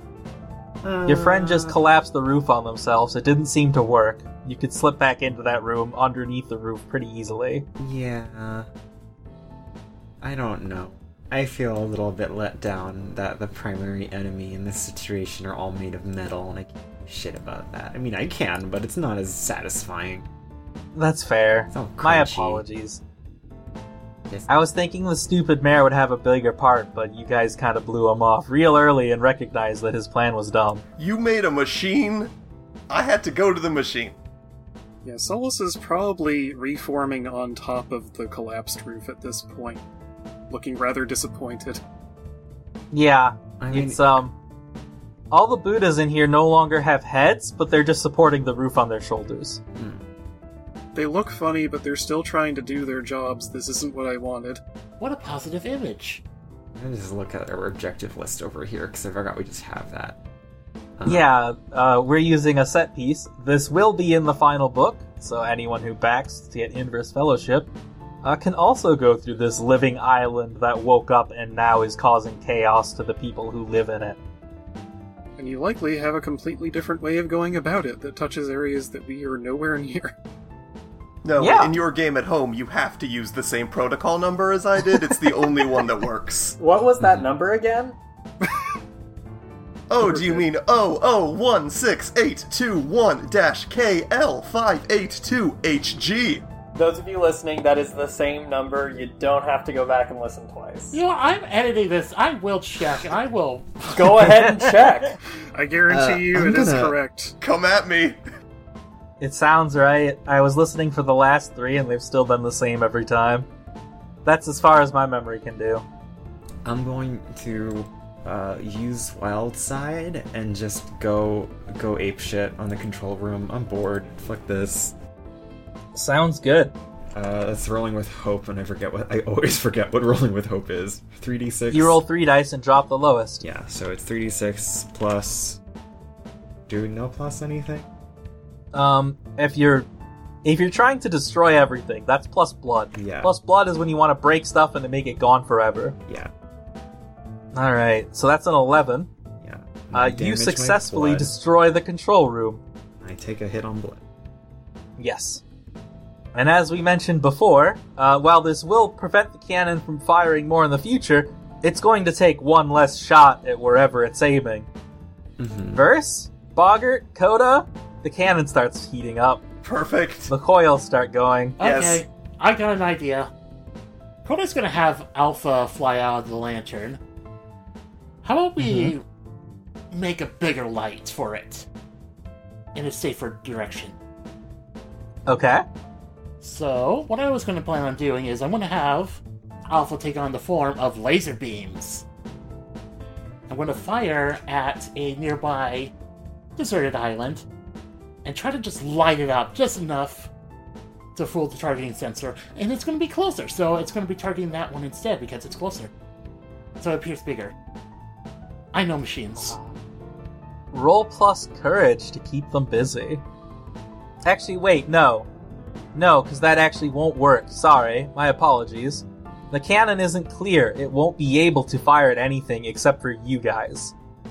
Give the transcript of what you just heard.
Your friend just collapsed the roof on themselves. It didn't seem to work. You could slip back into that room underneath the roof pretty easily. Yeah. I don't know. I feel a little bit let down that the primary enemy in this situation are all made of metal, and I can't do shit about that. I mean, I can, but it's not as satisfying. That's fair. It's all My crunchy. apologies. Yes. I was thinking the stupid mayor would have a bigger part, but you guys kind of blew him off real early and recognized that his plan was dumb. you made a machine. I had to go to the machine. yeah, Solus is probably reforming on top of the collapsed roof at this point, looking rather disappointed. Yeah, I mean, it's um. All the Buddhas in here no longer have heads, but they're just supporting the roof on their shoulders. They look funny, but they're still trying to do their jobs. This isn't what I wanted. what a positive image. uh, let me just look at our objective list over here because I forgot we just have that. Uh, Yeah, uh, we're using a set piece. This will be in the final book, so anyone who backs to get Inverse Fellowship uh, can also go through this living island that woke up and now is causing chaos to the people who live in it. And you likely have a completely different way of going about it that touches areas that we are nowhere near. No, Yeah. in your game at home, you have to use the same protocol number as I did. It's the only one that works. What was that number again? Oh, do you mean 0016821-KL582HG? Those of you listening, that is the same number. You don't have to go back and listen twice. You know, I'm editing this. I will check. I will. Go ahead and check. I guarantee Uh, you I'm it is gonna- correct. Come at me. It sounds right. I was listening for the last three, and they've still been the same every time. That's as far as my memory can do. I'm going to uh, use wild side and just go go ape shit on the control room. I'm bored. Fuck this. Sounds good. Uh, it's rolling with hope, and I forget what I always forget what rolling with hope is. Three d six. You roll three dice and drop the lowest. Yeah, so it's three d six plus. Do no plus anything? Um, if you're if you're trying to destroy everything, that's plus blood. Yeah. Plus blood is when you want to break stuff and to make it gone forever. Yeah, All right. So that's an eleven. yeah. I Uh, damage my you successfully blood. destroy the control room. I take a hit on blood. Yes. And as we mentioned before, uh, while this will prevent the cannon from firing more in the future, it's going to take one less shot at wherever it's aiming. Mhm. Verse, Boggart, Coda, the cannon starts heating up, Perfect. the coils start going. Yes. Okay, I got an idea. Koda's gonna have Alpha fly out of the lantern. How about we make a bigger light for it in a safer direction? Okay. So, what I was gonna plan on doing is I'm gonna have Alpha take on the form of laser beams. I'm gonna fire at a nearby deserted island and try to just light it up just enough to fool the targeting sensor. And it's gonna be closer, so it's gonna be targeting that one instead because it's closer. So it appears bigger. I know machines. Roll plus courage to keep them busy. Actually, wait, no. No, because that actually won't work. Sorry, my apologies. The cannon isn't clear. It won't be able to fire at anything except for you guys.